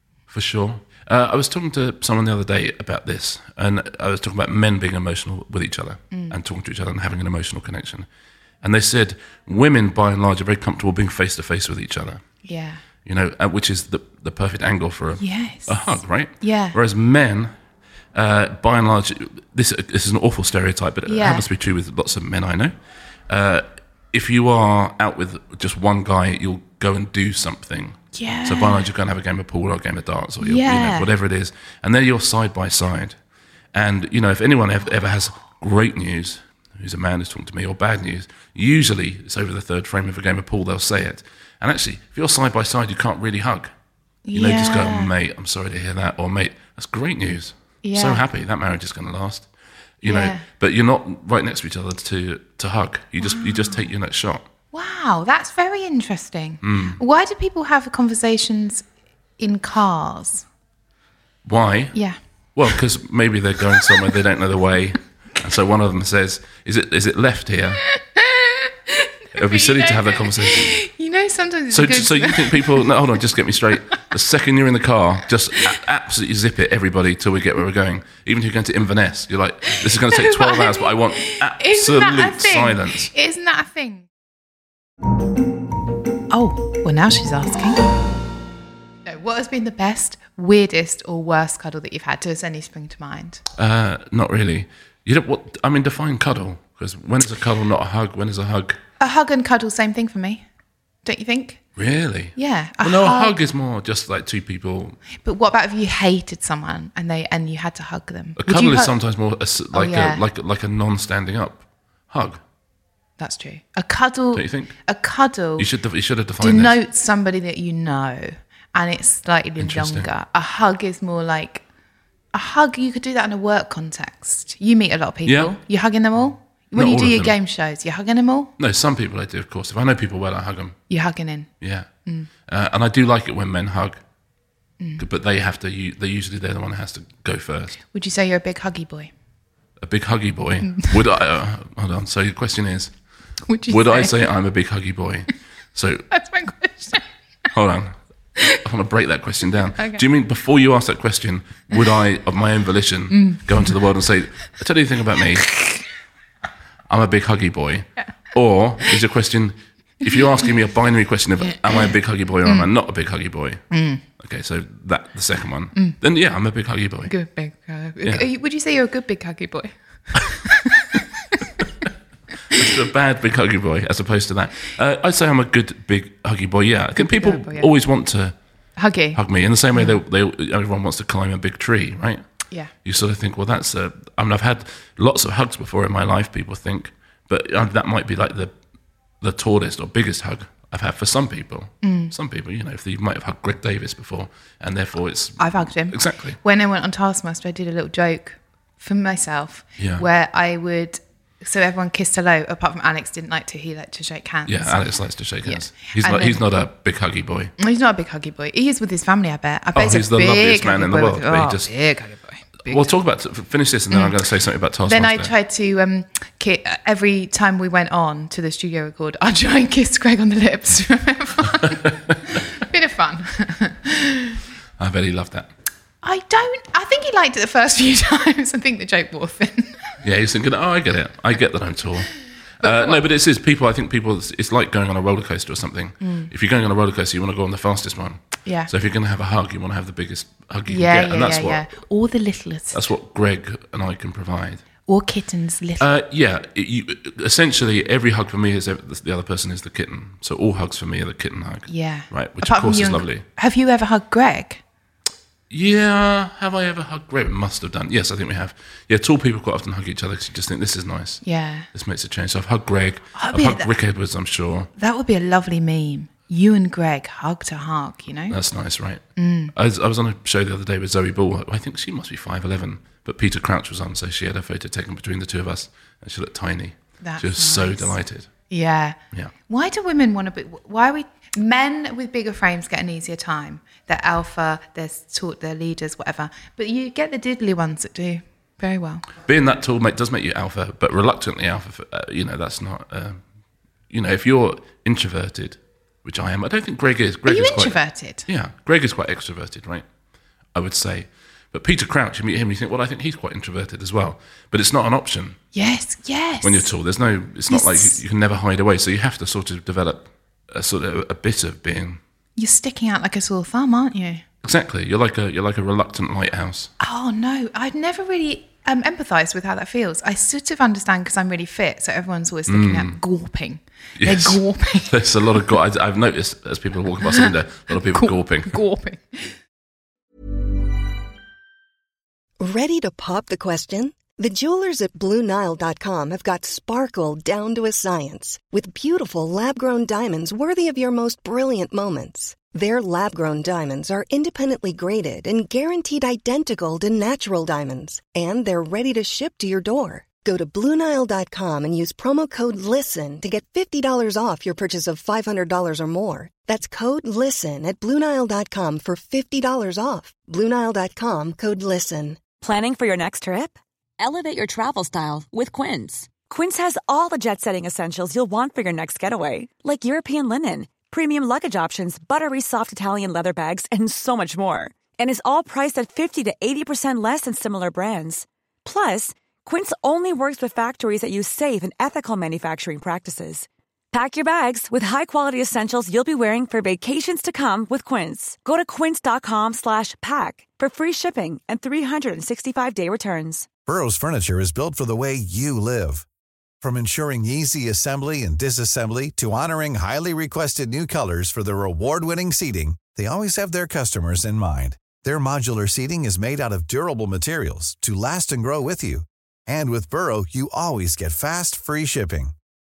For sure. Uh, I was talking to someone the other day about this, and I was talking about men being emotional with each other and talking to each other and having an emotional connection. And they said women, by and large, are very comfortable being face to face with each other, Yeah. you know, uh, which is the, the perfect angle for a, Yes. a hug, Uh-huh, right? Yeah. Whereas men, uh, by and large, this, uh, this is an awful stereotype, but it Yeah. happens to be true with lots of men I know. Uh, if you are out with just one guy, you'll go and do something. Yeah. So by and large, you're going to have a game of pool or a game of darts or you'll, you Yeah. know, whatever it is. And then you're side by side. And, you know, if anyone ever, ever has great news, who's a man who's talking to me, or bad news, usually it's over the third frame of a game of pool, they'll say it. And actually, if you're side by side, you can't really hug. You know, you just go, Yeah. mate, I'm sorry to hear that. Or, mate, that's great news. Yeah. So happy that marriage is going to last. You know, Yeah. but you're not right next to each other to, to hug. You just you just take your next shot. Wow, that's very interesting. Hmm. Why do people have conversations in cars? Why? Yeah. Well, because maybe they're going somewhere they don't know the way, and so one of them says, "Is it is it left here?" It would be silly to have that conversation. You know, sometimes it's So, good. so you think people? No, hold on, just get me straight. The second you're in the car, just a- absolutely zip it, everybody, till we get where we're going. Even if you're going to Inverness, you're like, "This is going to take No, but twelve hours," but I want Isn't that a absolute thing? silence. Isn't that a thing? Oh, well, now she's asking. No, what has been the best, weirdest, or worst cuddle that you've had? Does any spring to mind? Uh, not really. You don't. What I mean, define cuddle. Because when is a cuddle not a hug? When is a hug? A hug and cuddle, same thing for me. Don't you think? Really? Yeah. Well, no, a hug is more just like two people But what about if you hated someone and they and you had to hug them? A Would you cuddle is hug- sometimes more a s like yeah. a like like a non-standing up hug. That's true. A cuddle. Don't you think? A cuddle You should def- you should have defined this. denotes somebody that you know, and it's slightly Interesting. longer. A hug is more like a hug. You could do that in a work context. You meet a lot of people. Yeah. You're hugging them all. When Not you do all of your them. game shows, you're hugging them all. No, some people I do, of course. If I know people well, I hug them. You're hugging in. Yeah, uh, and I do like it when men hug, but they have to. u- They usually they're the one who has to go first. Would you say you're a big huggy boy? A big huggy boy. would I? Uh, hold on. So your question is, Would you? would I say I'm a big huggy boy? So That's my question. hold on. I want to break that question down. Do you mean before you ask that question, would I, of my own volition, go into the world and say, I tell you the thing about me, I'm a big huggy boy? Or is your question, if you're asking me a binary question of, am I a big huggy boy or am I not a big huggy boy? Okay, so that the second one. Then yeah, I'm a big huggy boy. Good big. hug. Would you say you're a good big huggy boy? Just a bad big huggy boy as opposed to that. Uh, I'd say I'm a good big huggy boy, yeah. Mm. I think people huggy boy, yeah. always want to Huggy. hug me. In the same way, they, they everyone wants to climb a big tree, right? Yeah. You sort of think, well, that's a. I mean, I've had lots of hugs before in my life. People think, but uh, that might be like the the tallest or biggest hug I've had for some people. Mm. Some people, you know, if you might have hugged Greg Davis before, and therefore it's I've hugged him. Exactly. When I went on Taskmaster, I did a little joke for myself Yeah. where I would. So everyone kissed hello, apart from Alex didn't like to. He liked to shake hands. yeah. Alex likes to shake Yeah. hands. He's And not. then- he's not a big huggy boy. He's not a big huggy boy. He is with his family, I bet. I bet Oh, he's, a he's the big loveliest man huggy in the boy world, with- but he Oh, just- big huggy boy. Big Mm. We'll talk about finish this, and then I'm going to say something about Taskmaster. Then I tried to um, ki- every time we went on to the studio record, I'd try and kiss Greg on the lips. Bit of fun. I bet he loved that. I don't. I think he liked it the first few times. I think the joke wore thin. Yeah, he's thinking, oh, I get it. I get that I'm tall. Uh, no, but it's, it's people. I think people. It's, it's like going on a roller coaster or something. Mm. If you're going on a roller coaster, you want to go on the fastest one. Yeah. So if you're going to have a hug, you want to have the biggest hug you yeah, can get, yeah, and that's yeah, what yeah. All the littlest, that's what Greg and I can provide. all kittens, little. Uh, yeah, it- you, essentially every hug for me is ev- the other person is the kitten. So all hugs for me are the kitten hug. yeah. Right, which Apart of from course you is and- lovely. Have you ever hugged Greg? Yeah, have I ever hugged Greg? Must have done. Yes, I think we have. Yeah, tall people quite often hug each other because you just think this is nice. Yeah. This makes a change. So I've hugged Greg. I I've mean, hugged that- Rick Edwards, I'm sure. That would be a lovely meme. You and Greg hug to hug. You know. That's nice, right? Mm. I, was, I was on a show the other day with Zoe Ball. I think she must be 5'11, but Peter Crouch was on, so she had her photo taken between the two of us, and she looked tiny. That's she was so nice. delighted. yeah. Yeah. Why do women want to be? Why are we men with bigger frames get an easier time? They're alpha. They're taught. They're leaders. Whatever. But you get the diddly ones that do very well. Being that tall mate, does make you alpha, but reluctantly alpha, for, uh, you know, that's not, um, you know, if you're introverted, which I am, I don't think Greg is. Greg are you is quite- introverted? Yeah, Greg is quite extroverted, right? I would say. But Peter Crouch, you meet him, you think, well, I think he's quite introverted as well. But it's not an option Yes. Yes. when you're tall. There's no, it's not like Yes. you, you can never hide away. So you have to sort of develop a sort of a bit of being. You're sticking out like a sore thumb, aren't you? Exactly. You're like a you're like a reluctant lighthouse. Oh no, I've never really um, empathised with how that feels. I sort of understand because I'm really fit, so everyone's always looking at gawping. Mm. Yes. They're gawping. There's a lot of ga- I- I've noticed as people walk past the window, a lot of people Gaw- gawping. Gawping. Ready to pop the question? The jewelers at BlueNile.com have got sparkle down to a science with beautiful lab grown diamonds worthy of your most brilliant moments. Their lab grown diamonds are independently graded and guaranteed identical to natural diamonds, and they're ready to ship to your door. Go to BlueNile.com and use promo code LISTEN to get $50 off your purchase of $500 or more. That's code LISTEN at BlueNile.com for $50 off. BlueNile.com code LISTEN. Planning for your next trip? Elevate your travel style with Quince. Quince has all the jet setting essentials you'll want for your next getaway, like European linen, premium luggage options, buttery soft Italian leather bags, and so much more. And is all priced at 50 to 80% less than similar brands. Plus, Quince only works with factories that use safe and ethical manufacturing practices. Pack your bags with high-quality essentials you'll be wearing for vacations to come with Quince. Go to quince.com slash pack for free shipping and 365-day returns. Burrow's furniture is built for the way you live. From ensuring easy assembly and disassembly to honoring highly requested new colors for their award-winning seating, they always have their customers in mind. Their modular seating is made out of durable materials to last and grow with you. And with Burrow, you always get fast, free shipping.